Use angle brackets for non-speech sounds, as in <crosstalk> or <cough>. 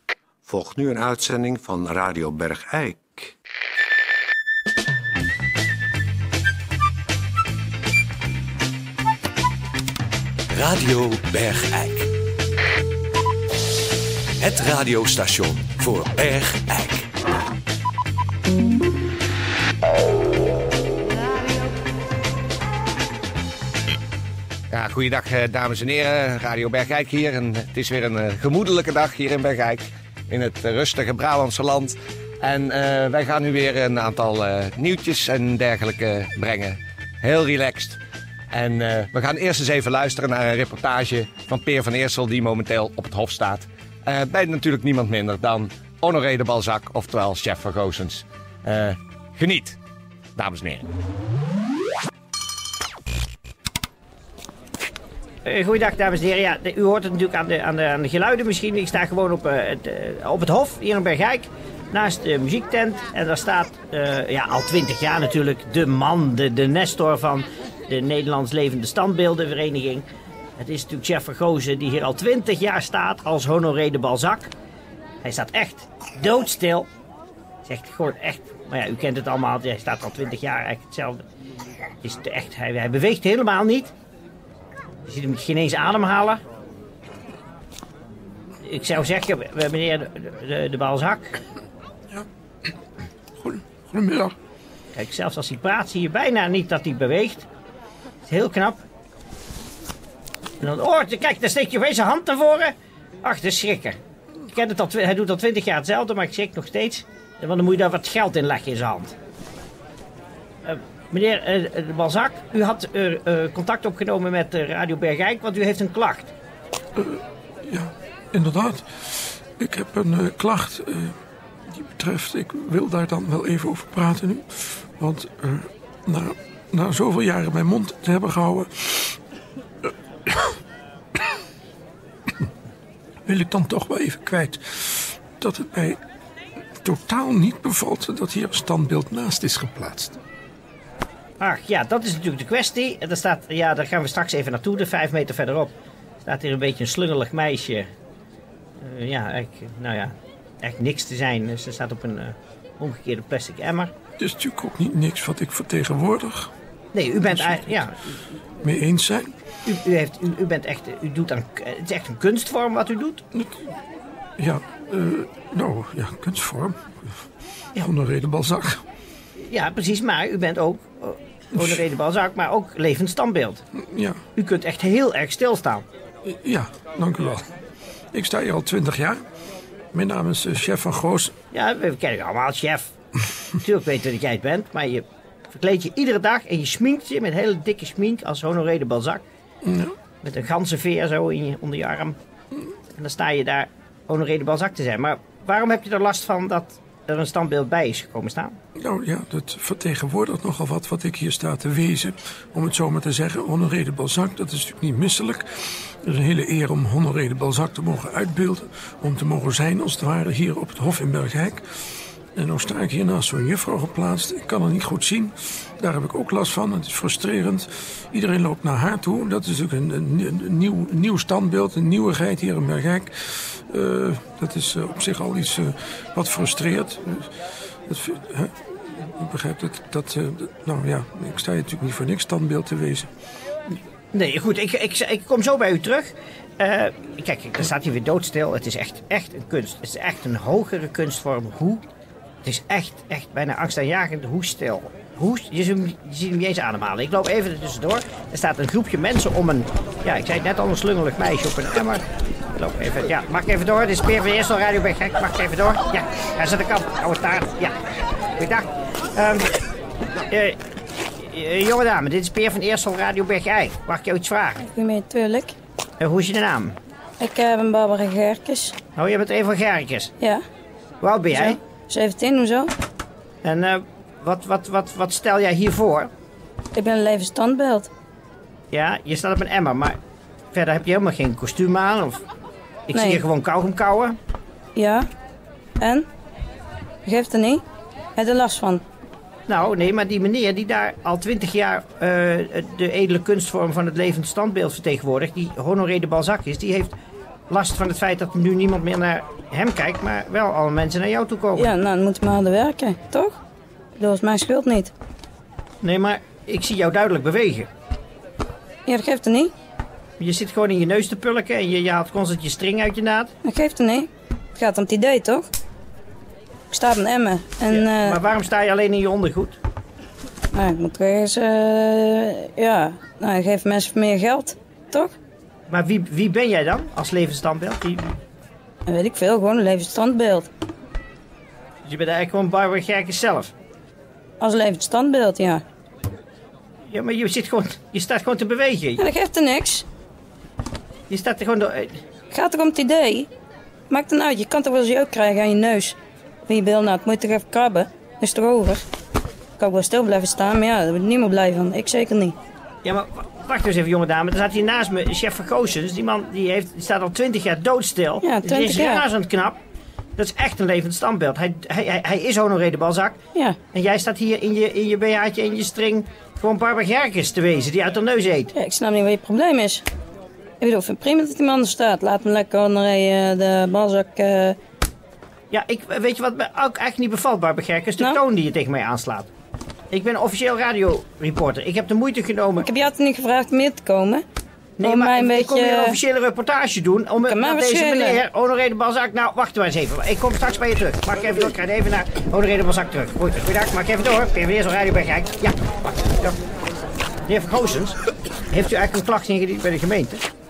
volgt nu een uitzending van Radio Bergijk. Radio Bergijk. Het radiostation voor Bergijk. Ja, goeiedag eh, dames en heren. Radio Bergijk hier. En het is weer een eh, gemoedelijke dag hier in Bergijk. In het eh, rustige Brabantse land. En eh, wij gaan nu weer een aantal eh, nieuwtjes en dergelijke brengen. Heel relaxed. En eh, we gaan eerst eens even luisteren naar een reportage van Peer van Eersel... die momenteel op het hof staat. Eh, bij natuurlijk niemand minder dan Honoré de Balzac, oftewel chef van Goosens. Eh, geniet, dames en heren. Eh, Goeiedag dames en heren. Ja, de- u hoort het natuurlijk aan de, aan de, aan de geluiden misschien. Ik sta gewoon op, eh, het, eh, op het hof hier in Bergijk. Naast de muziektent. En daar staat eh, ja, al twintig jaar natuurlijk de man, de, de nestor van de Nederlands Levende Standbeeldenvereniging. Het is natuurlijk Jeff Vergozen die hier al twintig jaar staat als Honoré de Balzac. Hij staat echt doodstil. Zegt gewoon echt. Maar ja, u kent het allemaal. Hij staat al twintig jaar eigenlijk hetzelfde. Het is te- echt, hij, hij beweegt helemaal niet. Je ziet hem geen eens ademhalen. Ik zou zeggen, we- we- meneer de, de, de Balzak. Goedemiddag. Kijk, zelfs als hij praat zie je bijna niet dat hij beweegt. Het is heel knap. En dan, oh, kijk, daar steekt je opeens zijn hand naar voren. Ach, de schrikker. Ik ken het al, twi- hij doet al twintig jaar hetzelfde, maar ik schrik nog steeds. Want dan moet je daar wat geld in leggen in zijn hand. Eh, meneer eh, de Balzak, u had eh, eh, contact opgenomen met eh, Radio Bergijk, want u heeft een klacht. Inderdaad, ik heb een eh, klacht eh, die betreft. Ik wil daar dan wel even over praten nu. Want eh, na, na zoveel jaren mijn mond te hebben gehouden. eh, <coughs> wil ik dan toch wel even kwijt dat het mij totaal niet bevalt dat hier een standbeeld naast is geplaatst. Ach ja, dat is natuurlijk de kwestie. En daar staat, ja, daar gaan we straks even naartoe, de vijf meter verderop. Staat hier een beetje een slungelig meisje. Eh, ja, eigenlijk, nou ja, echt niks te zijn. Dus Ze staat op een eh, omgekeerde plastic emmer. Het is Dus natuurlijk ook niet niks wat ik vertegenwoordig Nee, u bent eigenlijk, ja, mee eens zijn. u, u, heeft, u, u bent echt, eh, u doet aan, eh, het is echt een kunstvorm wat u doet. Ja, eh, nou, ja, kunstvorm. Honoré de Balzac. Ja, precies, maar u bent ook, eh, Honoré de Balzac, maar ook levend standbeeld. Ja, U kunt echt heel erg stilstaan. ja, dank u wel. Ik sta hier al twintig jaar. Mijn naam is eh, Chef van Goos. Ja, we kennen je allemaal, chef. Natuurlijk weten we dat jij het bent, maar je verkleed je iedere dag en je sminkt je met hele dikke smink als Honoré de Balzac. Met een ganzenveer zo in je, onder je arm. En dan sta je daar Honoré de Balzac te zijn. Maar waarom heb je er last van dat er een standbeeld bij is gekomen staan? Nou ja, dat vertegenwoordigt nogal wat wat ik hier sta te wezen. Om het zo maar te zeggen, Honoré de Balzac, dat is natuurlijk niet misselijk. Het is een hele eer om Honoré de Balzac te mogen uitbeelden. Om te mogen zijn, als het ware, hier op het Hof in Bergijk. En nou sta ik hier naast zo'n juffrouw geplaatst. Ik kan haar niet goed zien. Daar heb ik ook last van. Het is frustrerend. Iedereen loopt naar haar toe. Dat is natuurlijk een, een- een nieuw, nieuw standbeeld, een nieuwigheid hier in Bergijk. Eh, dat is eh, op zich al iets eh, wat frustreert. Dat, vind- hè? Ik begrijp dat, dat, eh, dat- Nou ja, ik sta hier natuurlijk niet voor niks standbeeld te wezen. Nee, goed, ik, ik, ik kom zo bij u terug. Eh, kijk, daar staat hij weer doodstil. Het is echt, echt een kunst. Het is echt een hogere kunstvorm. Hoe? Het is echt, echt bijna angstaanjagend hoe stil. Hoe, je, ziet hem- je ziet hem niet eens ademhalen. Ik loop even er tussendoor. Er staat een groepje mensen om een... Ja, ik zei het net al, een slungelig meisje op een emmer. Ik loop even... Ja, mag ik even door? Dit is Peer van Eersel, Radio Bergijk. Mag ik even door? Ja, hij zit de kant. Oude taart. Ja. Goeiedag. Ehm eh, eh, jonge dame, dit is Peer van Eersel, Radio Bergijk. Mag ik jou iets vragen? Natuurlijk. Eh, hoe is je de naam? Ik eh, ben Barbara Gerkes. Oh, je bent een van Gerkes. Ja. Hoe oud ben jij? Zo. 17, hoezo? En eh, wat, wat, wat, wat stel jij hiervoor? Ik ben een levend standbeeld. Ja, je staat op een emmer, maar verder heb je helemaal geen kostuum aan. Of... Ik zie Nee. je gewoon kauwgom kauwen. Ja. En? Geeft er niet? Heb je er last van? Nou, nee, maar die meneer die daar al twintig jaar eh, de edele kunstvorm van het levend standbeeld vertegenwoordigt, die Honoré de Balzac is, die heeft last van het feit dat nu niemand meer naar hem kijkt, maar wel alle mensen naar jou toe komen. Ja, nou, dan moeten we harder werken, toch? Dat was mijn schuld niet. Nee, maar ik zie jou duidelijk bewegen. Ja, dat geeft er niet. Je zit gewoon in je neus te pulken en je, je haalt constant je string uit je naad. Dat geeft er niet. Het gaat om het idee, toch? Ik sta op een emmer. En, Ja, eh, maar waarom sta je alleen in je ondergoed? nou, ik moet ergens... eh, ja, nou, geef mensen meer geld, toch? Maar wie, wie ben jij dan als levend standbeeld? Wie- Dat weet ik veel, gewoon een levend standbeeld. je bent eigenlijk gewoon Barbara Gerkes zelf. Als levend standbeeld, ja. Ja, maar je, zit gewoon, je staat gewoon te bewegen. Ja, dat geeft er niks. Je staat er gewoon door... eh, Het gaat er om het idee. Maakt dan uit, je kan toch wel eens jeuk krijgen aan je neus. Van je bilnaad, moet je toch even krabben? Dat is toch over? Ik kan ook wel stil blijven staan, maar ja, daar wordt niemand blij van. Ik zeker niet. Ja, maar w- wacht eens even, jonge dame. Er staat hier naast me chef Vergoosens. Die man die heeft, die staat al twintig jaar doodstil. Ja, Die 20 is jaar. razend knap. Dat is echt een levend standbeeld. Hij, hij, hij, hij is Honoré de Balzac. Ja, En jij staat hier in je, in je BH'tje en je string... gewoon Barbara Gerkes te wezen, die uit haar neus eet. ja ik snap niet wat je probleem is. Ik bedoel, vind prima dat die man er staat. Laat hem lekker onder eh, de balzak. eh, Ja, ik, weet je wat me ook eigenlijk niet bevalt, Barbara Gerkes? De Nou? toon die je tegen mij aanslaat. Ik ben officieel radioreporter. Ik heb de moeite genomen... Ik heb jou toch niet gevraagd om hier te komen? om mij een ik kom hier een beetje... officiële reportage doen om Kan mij naar wat deze schelen. meneer, Honoré de Balzac... Nou, wacht maar eens even. Ik kom straks bij je terug. Maak even door. Ik ga even naar Honoré de Balzac terug. Goed, goeiedag. Maak even door. PvdA is al radio bij Rijk. Ja, wacht. Ja. Meneer Vergoosens, heeft u eigenlijk een klacht ingediend bij de gemeente?